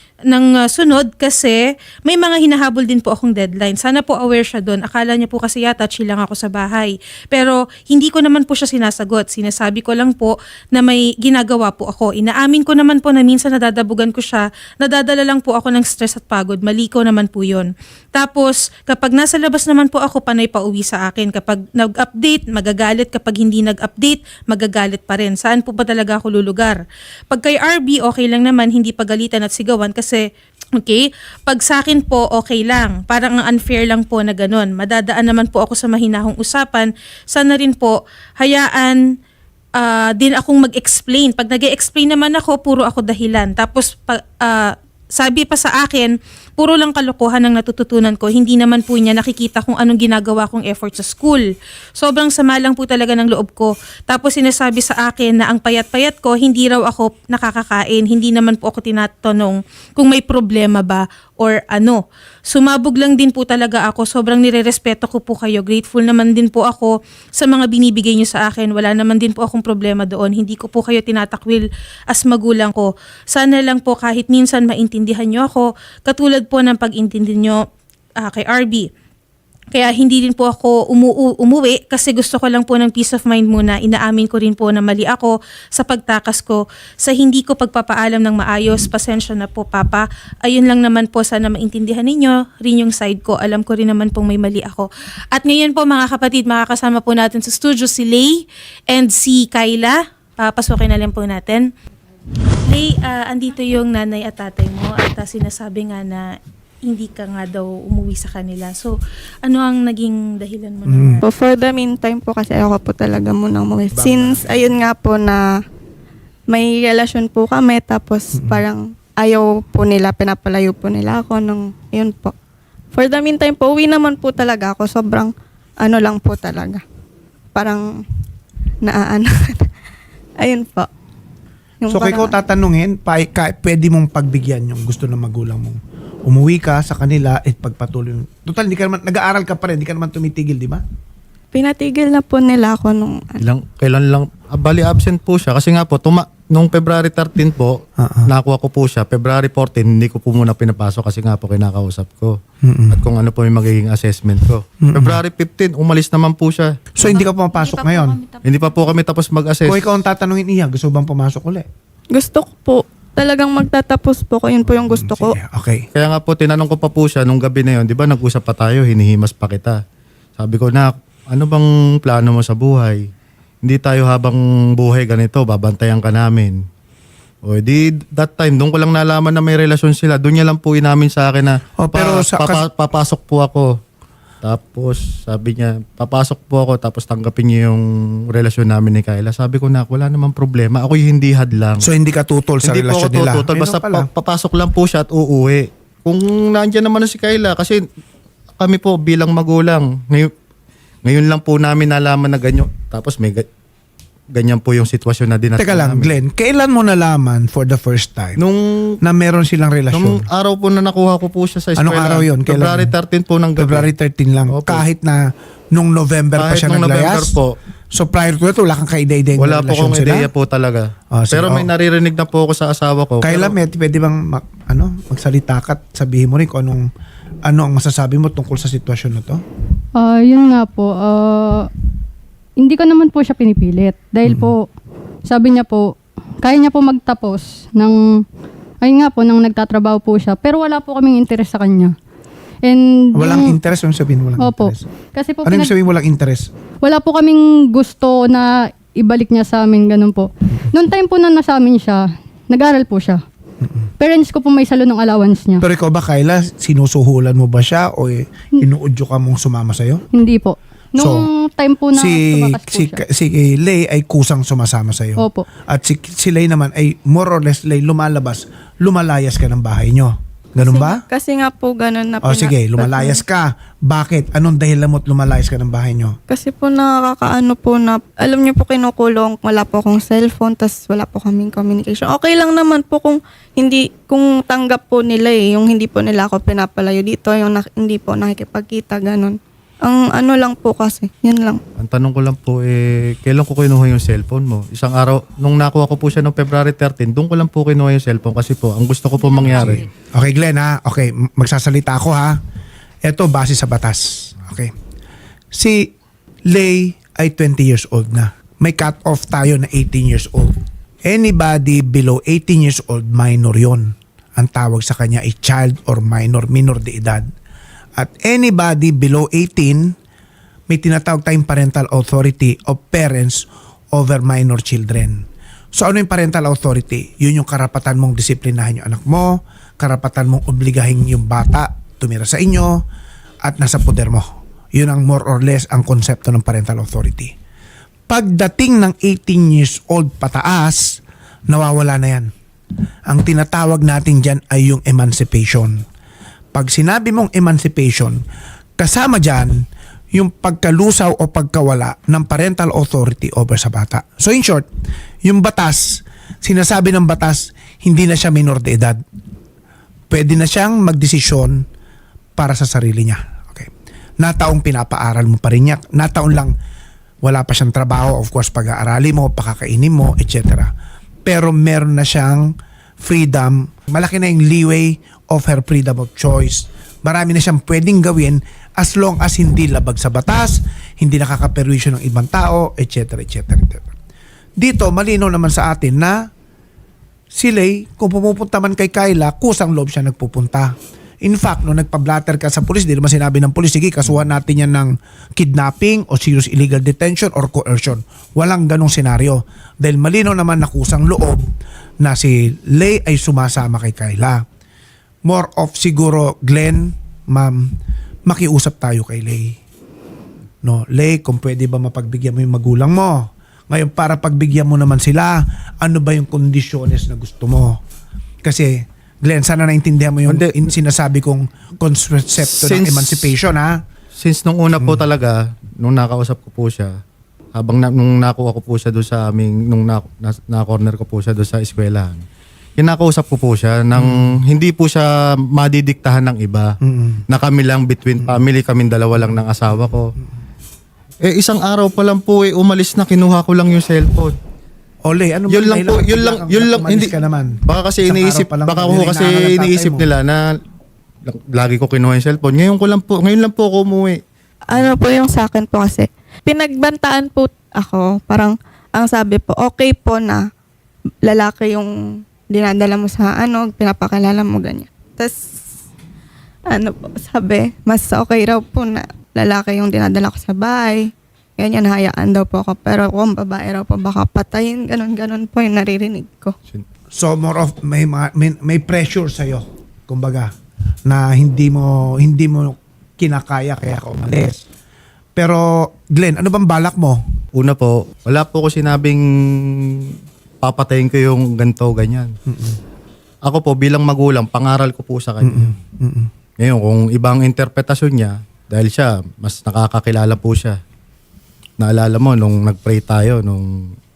ng uh, sunod kasi may mga hinahabol din po akong deadline. Sana po aware siya doon. Akala niya po kasi yata chill lang ako sa bahay. Pero hindi ko naman po siya sinasagot. Sinasabi ko lang po na may ginagawa po ako. Inaamin ko naman po na minsan nadadabugan ko siya. Nadadala lang po ako ng stress at pagod. Mali ko naman po yun. Tapos kapag nasa labas naman po ako, panay pa uwi sa akin. Kapag nag-update, magagalit. Kapag hindi nag-update, magagalit pa rin. Saan po ba talaga ako lulugar? Pag kay RB, okay lang naman, hindi pagalitan at sigawan kasi Okay? Pag sa akin po, okay lang. Parang ang unfair lang po na ganun. Madadaan naman po ako sa mahinahong usapan. Sana rin po, hayaan ah, din akong mag-explain. Pag nag explain naman ako, puro ako dahilan. Tapos, pa, ah, sabi pa sa akin, puro lang kalokohan ang natututunan ko. Hindi naman po niya nakikita kung anong ginagawa kong effort sa school. Sobrang sama lang po talaga ng loob ko. Tapos sinasabi sa akin na ang payat-payat ko, hindi raw ako nakakakain. Hindi naman po ako tinatanong kung may problema ba or ano. Sumabog lang din po talaga ako. Sobrang nirerespeto ko po kayo. Grateful naman din po ako sa mga binibigay niyo sa akin. Wala naman din po akong problema doon. Hindi ko po kayo tinatakwil as magulang ko. Sana lang po kahit minsan maintindihan niyo ako. Katulad po ng pag-intindi niyo ah, kay RB. Kaya hindi din po ako umu- umuwi kasi gusto ko lang po ng peace of mind muna. Inaamin ko rin po na mali ako sa pagtakas ko sa hindi ko pagpapaalam ng maayos. Pasensya na po, Papa. Ayun lang naman po, sana maintindihan ninyo rin yung side ko. Alam ko rin naman pong may mali ako. At ngayon po mga kapatid, makakasama po natin sa studio si Lay and si Kyla. Papasukin na lang po natin. Lay, ah, andito yung nanay at tatay mo at ah, sinasabi nga na hindi ka nga daw umuwi sa kanila. So, ano ang naging dahilan mo na? Po, for the meantime po kasi ako po talaga munang umuwi. Since ayun nga po na may relasyon po kami tapos parang ayaw po nila, pinapalayo po nila ako nung yun po. For the meantime po, uwi naman po talaga ako. Sobrang ano lang po talaga. Parang naaano. ayun po. Yung So ikaw parang- tatanungin, pa, ka, pwede mong pagbigyan yung gusto ng magulang mong umuwi ka sa kanila at pagpatuloy. mo. Total, hindi ka naman, nag-aaral ka pa rin, hindi ka naman tumitigil, di ba? Pinatigil na po nila ako nung. Ilang, kailan lang, ah, bali absent po siya. Kasi nga po, tuma, nung February 13 po, ah. nakuha ko po siya. February 14, hindi ko po muna pinapasok kasi nga po kinakausap ko. Mm-mm. At kung ano po yung magiging assessment ko. February 15, umalis naman po siya. So hindi ka pumapasok Hindi pa po ngayon? tapos. Hindi pa po kami tapos mag-assess. Kung ikaw ang tatanungin niya, gusto bang pumasok ulit? Gusto ko po, talagang magtatapos po ko. Yun po yung gusto ko. Sige, okay. Kaya nga po, tinanong ko pa po siya nung gabi na yun, di ba nag-usap pa tayo, hinihimas pa kita. Sabi ko, na ano bang plano mo sa buhay? Hindi tayo habang buhay ganito, babantayan ka namin. O di, that time, doon ko lang nalaman na may relasyon sila. Doon niya lang po inamin sa akin na Oh, pero sa- papa- papasok po ako. Tapos sabi niya, papasok po ako tapos tanggapin niyo yung relasyon namin ni Kayla. Sabi ko na, wala namang problema. Ako yung hindi hadlang. So hindi ka tutol sa Hindi po relasyon ako nila? tututol. Ayun Basta pala. pa- papasok lang po siya at uuwi. Kung nandiyan naman na si Kayla, kasi kami po bilang magulang, ngayon, lang po namin nalaman na ganyan. Tapos may ga- ganyan po yung sitwasyon na dinat Teka lang, namin. Glenn, kailan mo nalaman for the first time Nung, na meron silang nung relasyon? araw po na nakuha ko po siya sa eskwela. Anong araw yun? Kailan? February 13 po ng gabi. February 13 lang. Opo. Kahit na nung November pa Kahit siya nung November naglayas? po. So prior to that, wala kang ka-idea-idea Wala po akong sila? ideya po talaga. Ah, sige, Pero may oh. naririnig na po ako sa asawa ko. Kailan, Pero- pwede bang ma- ano, magsalita ka at sabihin mo rin kung anong, ano ang masasabi mo tungkol sa sitwasyon na to? Ah, yun nga po. ah, hindi ko naman po siya pinipilit. Dahil po, sabi niya po, kaya niya po magtapos ng, ayun nga po, nang nagtatrabaho po siya. Pero wala po kaming interest sa kanya. And Walang yung- interest? Anong sabihin walang Opo. interest? Kasi po, Ano yung pinag- sabihin walang interest? wala po kaming gusto na ibalik niya sa amin, ganun po. Noong time po na nasa amin siya, nag-aral po siya. Parents ko po may salo ng allowance niya. Pero ikaw ba, Kayla, sinusuhulan mo ba siya o eh, inuudyo ka mong sumama sa'yo? Hindi po. Nung time po na si, tumakas po si, siya. si Lay ay kusang sumasama sa iyo. Opo. At si, si Lay naman ay more or less Lay lumalabas, lumalayas ka ng bahay nyo. Ganun Kasi- ba? Kasi nga po ganun na O sige, lumalayas ka. Bakit? Anong dahilan mo't lumalayas ka ng bahay nyo? Kasi po nakakaano po na, alam niyo po kinukulong, wala po akong cellphone, tas wala po kaming communication. Okay lang naman po kung hindi, kung tanggap po nila eh, yung hindi po nila ako pinapalayo dito, yung nak- hindi po nakikipagkita, ganun. Ang ano lang po kasi, yun lang. Ang tanong ko lang po eh, kailan ko kinuha yung cellphone mo? Isang araw, nung nakuha ko po siya noong February 13, doon ko lang po kinuha yung cellphone kasi po, ang gusto ko po mangyari. Okay, Glenn ha. Okay, magsasalita ako ha. Ito base sa batas. Okay. Si Lay ay 20 years old na. May cut-off tayo na 18 years old. Anybody below 18 years old, minor yon. Ang tawag sa kanya ay child or minor, minor de edad. At anybody below 18, may tinatawag tayong parental authority of parents over minor children. So ano yung parental authority? Yun yung karapatan mong disiplinahin yung anak mo, karapatan mong obligahin yung bata tumira sa inyo, at nasa poder mo. Yun ang more or less ang konsepto ng parental authority. Pagdating ng 18 years old pataas, nawawala na yan. Ang tinatawag natin dyan ay yung emancipation. Pag sinabi mong emancipation, kasama dyan yung pagkalusaw o pagkawala ng parental authority over sa bata. So in short, yung batas, sinasabi ng batas, hindi na siya minor de edad. Pwede na siyang magdesisyon para sa sarili niya. Okay. Nataong pinapaaral mo pa rin niya. Nataon lang wala pa siyang trabaho, of course, pag-aarali mo, pakakainin mo, etc. Pero meron na siyang freedom. Malaki na yung leeway of her freedom of choice. Marami na siyang pwedeng gawin as long as hindi labag sa batas, hindi nakakaperwisyo ng ibang tao, etc. etc. etc. Dito, malinaw naman sa atin na si Lay, kung pumupunta man kay Kyla, kusang loob siya nagpupunta. In fact, nung nagpa-blatter ka sa pulis, di naman sinabi ng pulis, sige, kasuhan natin yan ng kidnapping o serious illegal detention or coercion. Walang ganong senaryo. Dahil malinaw naman na kusang loob na si Lay ay sumasama kay Kyla. More of siguro, Glenn, ma'am, makiusap tayo kay Lay. No, Lay, kung pwede ba mapagbigyan mo yung magulang mo? Ngayon, para pagbigyan mo naman sila, ano ba yung kondisyones na gusto mo? Kasi, Glenn, sana naintindihan mo yung Hindi. in- sinasabi kong concepto ng Since- emancipation, ha? Since nung una po talaga, nung nakausap ko po siya, habang na, nung nakuha ko po siya doon sa aming, nung na, na, na-corner ko po siya doon sa eskwelahan, kinakausap ko po siya nang hindi po siya madidiktahan ng iba. Mm. Na kami lang between family, kami dalawa lang ng asawa ko. Eh isang araw pa lang po eh, umalis na kinuha ko lang yung cellphone. Ole, ano ba yun yung lang po, yun lang, Bigla yun lang, umalis hindi, ka naman. baka kasi Isang iniisip, araw pa lang, baka ko hindi kasi iniisip mo. nila na lagi ko kinuha yung cellphone. Ngayon ko lang po, ngayon lang po ako umuwi. Ano po yung sa akin po kasi, pinagbantaan po ako, parang ang sabi po, okay po na lalaki yung dinadala mo sa ano, pinapakilala mo ganyan. Tapos, ano po, sabi, mas okay raw po na lalaki yung dinadala ko sa bahay. Ganyan, hayaan daw po ako. Pero kung babae raw po, baka patayin. Ganon-ganon po yung naririnig ko. So, more of, may, mga- may, may pressure sa'yo, kumbaga, na hindi mo, hindi mo kinakaya kaya ka umalis. Pero, Glenn, ano bang balak mo? Una po, wala po ko sinabing papatayin ko yung ganto ganyan. Ako po bilang magulang, pangaral ko po sa kanya. Mm-mm. Ngayon, kung ibang interpretasyon niya, dahil siya, mas nakakakilala po siya. Naalala mo, nung nag-pray tayo, nung